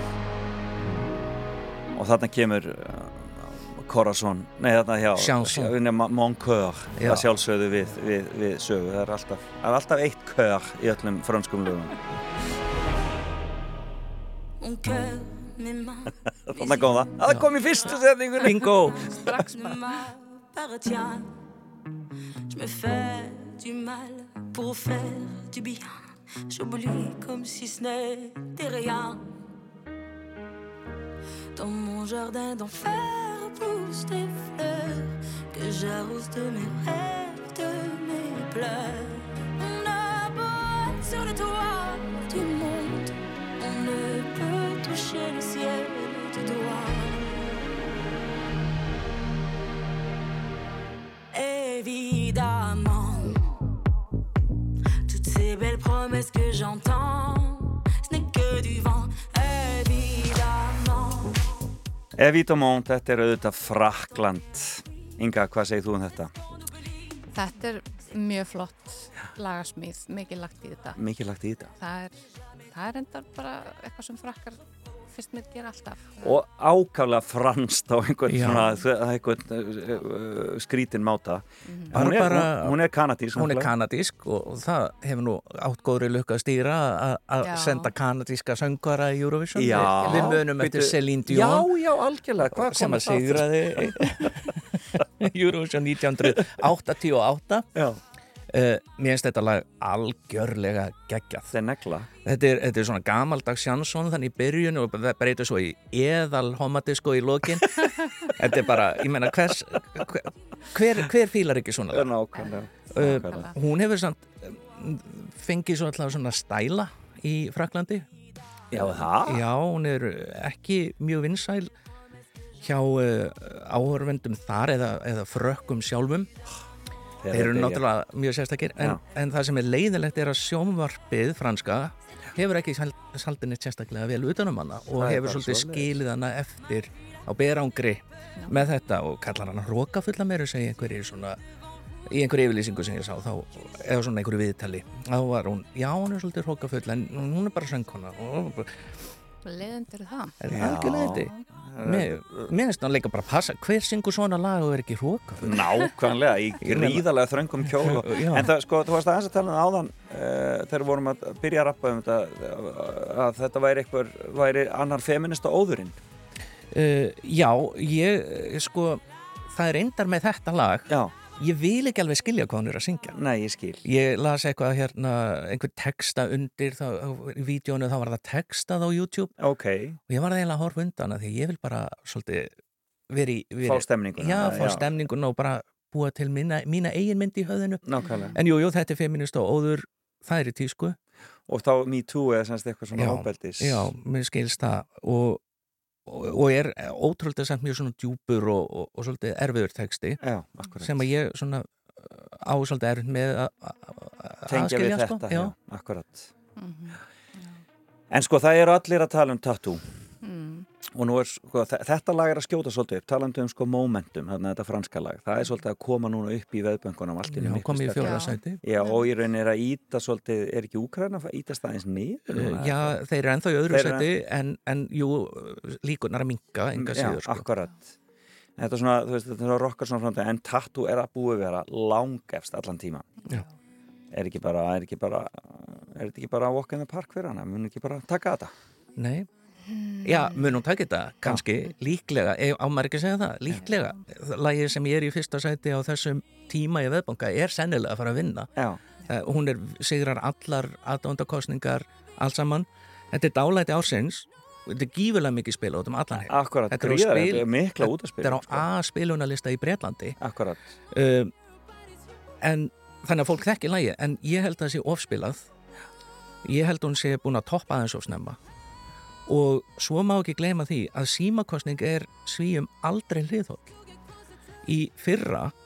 Og þarna kemur uh, Corazon, nei þarna hjá Mon Coeur, það sjálfsögðu við, við, við sögu. Það er alltaf, það er alltaf eitt coeur í öllum frönskum lögum. Þarna kom það. Það kom í fyrstu setningunni. Bingo! Je me fais du mal pour faire du bien. J'oublie comme si ce n'était rien. Dans mon jardin d'enfer tous tes fleurs, que j'arrose de mes rêves, de mes pleurs. On a sur le toit du monde, on ne peut toucher le ciel du doigt. Évidemment, toutes ces belles promesses que j'entends, ce n'est que du vent. Evítamón, þetta er auðvitað Frakland. Inga, hvað segir þú um þetta? Þetta er mjög flott lagasmíð, mikið lagt í þetta. Mikið lagt í þetta. Það er, það er endar bara eitthvað sem frakkar fyrst mér gera alltaf. Og ákaflega franskt á einhvern, Já. svona, einhvern uh, skrítin máta. Mhm. En Hún, er, Bara- hún, hún er kanadísk. hún er kanadísk og, og það hefur nú átt góðri lukka að stýra að- að Já. senda kanadíska söngvara í Eurovision Já. við, munum eftir Celine Já, Dion já, algjörlega. Hvað sem að sigraði Eurovision 1988 Já, uh, mér finnst þetta lag algjörlega geggjað það er negla. þetta er, þetta er svona gamaldags Jansson þannig í byrjun og það breytir svo í eðal homadisko í lokin þetta er bara, ég meina hvers hver, hver fílar ekki svona? Nákvæmlega. Uh, hún hefur samt um, fengið svo alltaf svona stæla í Fraklandi Já, það? já, hún er ekki mjög vinsæl hjá uh, áhörvendum þar eða, eða frökkum sjálfum Þegar þeir eru er- náttúrulega mjög sérstakir en, en það sem er leiðilegt er að sjónvarpið franska hefur ekki saldinni sérstaklega vel utanum hana og Það hefur svolítið skilið hana eftir á berangri með þetta og kallar hana rókafulla meira segja einhverjir svona í einhverju yfirlýsingu sem ég sá þá, eða svona einhverju viðtali. Þá var hún, já hún er svolítið rókafull en hún er bara söngkona. Og Leðendur það. er algjörlega þetta mér mér finnst hann leika bara að passa. Hver syngur svona lag og er ekki rókafull Nákvæmlega, í gríðarlega þröngum kjól og-. En það, sko, þú varst aðeins að tala um það áðan uh, þegar við vorum að byrja að rappa um þetta að þetta væri eitthvað væri annar feminista óðurinn. Uh, já, ég sko, það er endar með þetta lag Já, ég vil ekki alveg skilja hvað hann er að syngja. Nei, ég skil. Ég las eitthvað hérna einhver texta undir þá, í vídjónu þá var það textað á YouTube. Ok, og ég var eiginlega að horfa undan því ég vil bara svolítið veri, veri fá stemninguna já, fá stemninguna og bara búa til mína, mína eigin mynd í höfðinu. Nákvæmlega. En jú, jú, þetta er feminist og óður það er í tísku. Og þá Me Too eða semst eitthvað svona Já, óbeldis já, mér skilst það. Og, og, er ótrúlega samt mjög svona djúpur og, og, og svolítið erfiður texti Já, sem að ég svona á svolítið erfitt með að- Tengja við aðskilja, þetta, sko. já, já. akkurat Mhm. En sko, það eru allir að tala um tattoo Mm. Og nú er sko, þe- þetta lag er að skjóta svolítið upp talandi um sko momentum, þarna þetta franska lag það er svolítið að koma núna upp í veðböngunum allt í miklu komið í sterkara. fjóra Já. sæti Já, og í rauninni er að íta svolítið, er ekki Úkraina að íta staðins núna? Já, þeir eru ennþá í öðru sæti en, en jú, líkunar að minka enga síður sko. akkurat Þetta er svona, þú veist, þetta er svona rockar svona framtíð en tattoo er að búið vera langefst allan tíma Já. Er ekki bara, er ekki bara er ekki bara já, mun hún taka þetta? Kannski, líklega, e, á maður ekki að segja það? Líklega, lagið sem ég er í fyrsta sæti á þessum tíma í veðbanka er sennilega að fara að vinna. Já, uh, hún er, sigrar allar aðdóndakostningar, allt saman. Þetta er dálæti ársins. Þetta er gífulega mikið spila út um allan heim. Akkurat, Þetta er spil- þetta er mikla út að þetta er á spila A-spilunarlista í Breitlandi Akkurat, uh, en þannig að fólk þekki lægi en ég held að það sé ofspilað. Ég held að hún sé búin að toppa aðeins of snemma og svo má ekki gleyma því að símakostning er svíum aldrei hliðhóll í fyrra